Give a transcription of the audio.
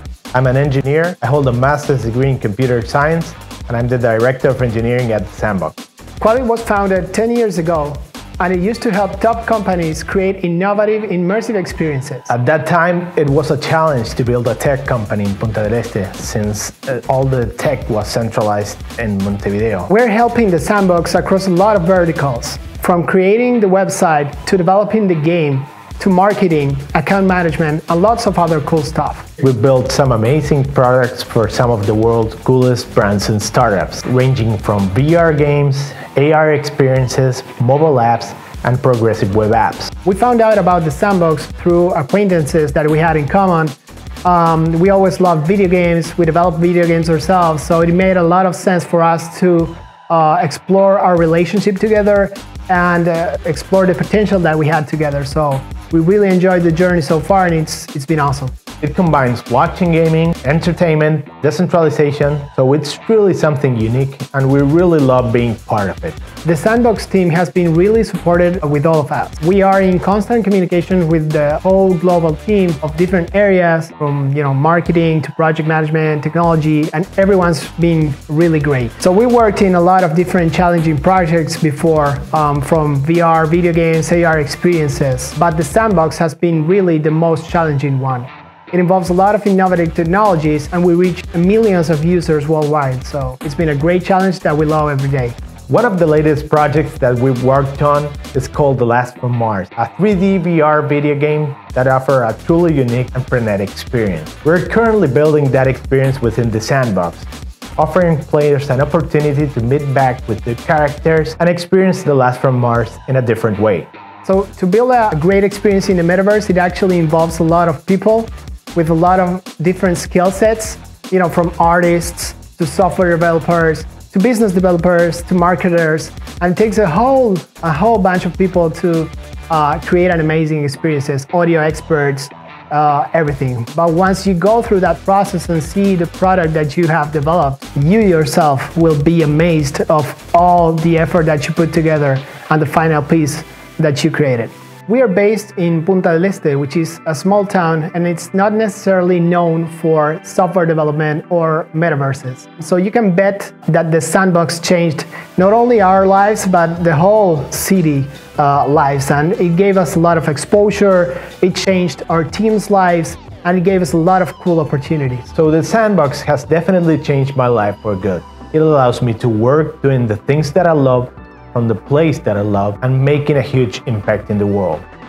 I'm an engineer. I hold a master's degree in computer science, and I'm the director of engineering at Sandbox. Cualit was founded 10 years ago and it used to help top companies create innovative, immersive experiences. At that time, it was a challenge to build a tech company in Punta del Este since uh, all the tech was centralized in Montevideo. We're helping the sandbox across a lot of verticals, from creating the website to developing the game to marketing, account management, and lots of other cool stuff. We built some amazing products for some of the world's coolest brands and startups, ranging from VR games, AR experiences, mobile apps, and progressive web apps. We found out about the sandbox through acquaintances that we had in common. Um, we always loved video games, we developed video games ourselves, so it made a lot of sense for us to uh, explore our relationship together and uh, explore the potential that we had together. So we really enjoyed the journey so far and it's, it's been awesome. It combines blockchain gaming, entertainment, decentralization, so it's really something unique and we really love being part of it. The Sandbox team has been really supported with all of us. We are in constant communication with the whole global team of different areas from you know marketing to project management, technology, and everyone's been really great. So we worked in a lot of different challenging projects before um, from VR, video games, AR experiences, but the Sandbox has been really the most challenging one. It involves a lot of innovative technologies and we reach millions of users worldwide, so it's been a great challenge that we love every day. One of the latest projects that we've worked on is called The Last from Mars, a 3D VR video game that offers a truly unique and frenetic experience. We're currently building that experience within the sandbox, offering players an opportunity to meet back with the characters and experience The Last from Mars in a different way. So to build a great experience in the metaverse, it actually involves a lot of people with a lot of different skill sets, you know, from artists to software developers to business developers to marketers, and it takes a whole a whole bunch of people to uh, create an amazing experiences, audio experts, uh, everything. But once you go through that process and see the product that you have developed, you yourself will be amazed of all the effort that you put together and the final piece that you created. We are based in Punta del Este, which is a small town and it's not necessarily known for software development or metaverses. So you can bet that the sandbox changed not only our lives, but the whole city uh, lives. And it gave us a lot of exposure, it changed our team's lives, and it gave us a lot of cool opportunities. So the sandbox has definitely changed my life for good. It allows me to work doing the things that I love from the place that I love and making a huge impact in the world.